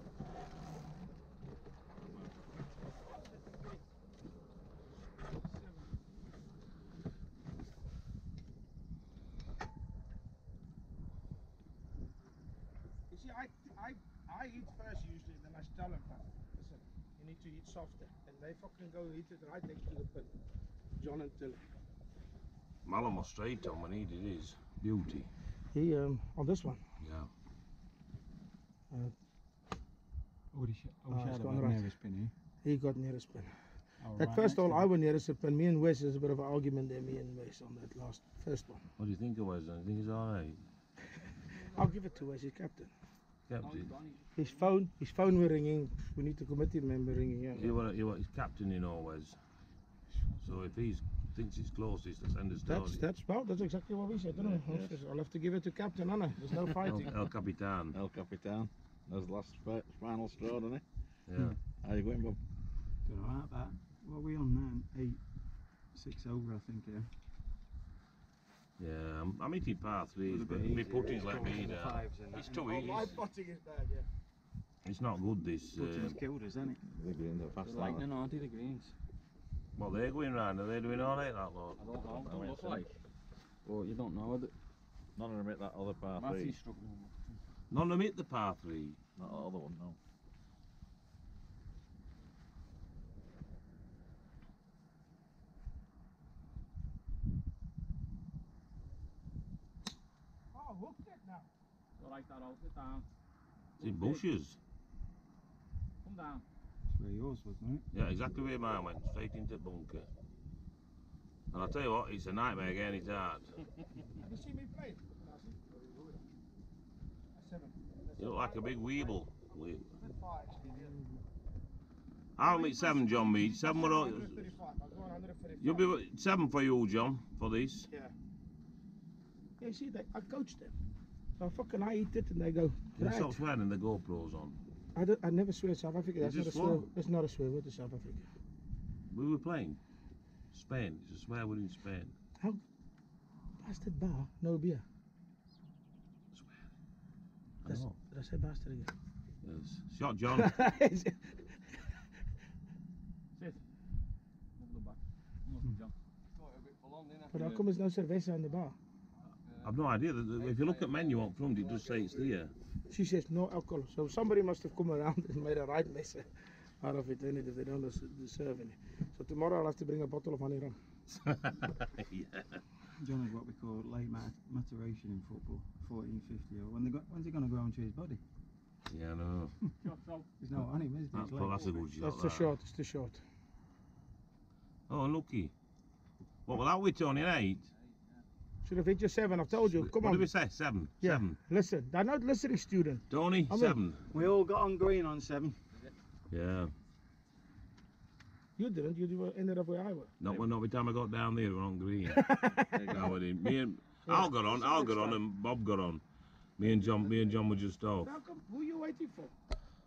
see, I, I, I eat first usually, then I tell them, listen, you need to eat softer. And they fucking go eat it right next to the pin. John and Tilly. Malum was straight on when he did his. Beauty. He, um, on this one. Yeah. Oh, die sh- oh, shadow gone right. near a spin, He got near a spin. eh? Oh, That right first next hole, I went near a spin. Me and Wes, there's a bit of an argument there, me and Wes, on that last, first one. What do you think it was? I think it's alright. I'll give it to Wes, he's captain. Captain. His phone, his phone were ringing. We need the committee member ringing. Yeah. You were, you were his captain in always. So if he thinks it's close, he's to send a story. That's that's well. That's exactly what we said. Don't Yeah, we? I'll have to give it to Captain Anna. There's no El, fighting. El Capitan. El Capitan. That's the last final straw, didn't it? Yeah. How you going, Bob? Don't know about that. What are we on now? Eight, six over, I think, yeah. Yeah, I'm, I'm eating par threes, but my putting's let me down. It's too easy. my easy. putting is bad. Yeah. It's not good, this. Putting's Uh, killed us, hasn't it? The greens are fast. Like, aren't no, no, I did the greens. Well, they're going round, are they doing alright, that lot? I don't know, I don't look like. Well, you don't know. they? None of them hit that other par three. Matthew's struggling. None of them hit the par three. Not the other one, no. Oh, hooked it now. Go like that out, sit down. It's in bushes. Come down. That's where yours was, wasn't it? Yeah, exactly where mine went, straight into bunker. And I'll tell you what, it's a nightmare getting it hard. Have you seen me play? it? Seven. You look like a big weeble. We- I'll meet seven, John Mead. Seven were all, 135. I'll go on 135. You'll be seven for you, John, for this. Yeah. Yeah, see, they, I coached them. So fucking I eat it and they go. Can you Right. stop swearing the GoPro's on? I, don't, I never swear South Africa. That's not a swear. That's not a swear word to South Africa. We were playing Spain. It's a swear word in Spain. How? Bastard bar, no beer. Swear. I That's, know. did I say bastard again? Yes. Shot John. Sit. Move the back. Move the jump. Got a bit for long, didn't I? but how come there's no cerveza in the bar? I've no idea. that- that If you look at menu up front, it does say it's there. She says no alcohol. So somebody must have come around and made a right mess out of it, and if they don't des- deserve any. So tomorrow I'll have to bring a bottle of honey rum. yeah. John is what we call late mat- maturation in football, 14, 50. Or when they got, when's he going to grow into his body? Yeah, I know. There's no honey, is there? That's, well, that's a good shot. That's too that. short. It's too short. Oh, lucky. What, well, that we Tony, an eight? Should have hit your seven. I've told you. Come what on. did we say? Seven? Yeah. Seven. Listen, they're not listening, student. Tony, I'm in. seven. We all got on green on seven. Yeah. You didn't. You were- ended up where I were. Not when every time I got down there, we were on green. no, we didn't. Me and Al got on, Al got on, and Bob got on. Me and John, me and John were just off. How come? Who are you waiting for?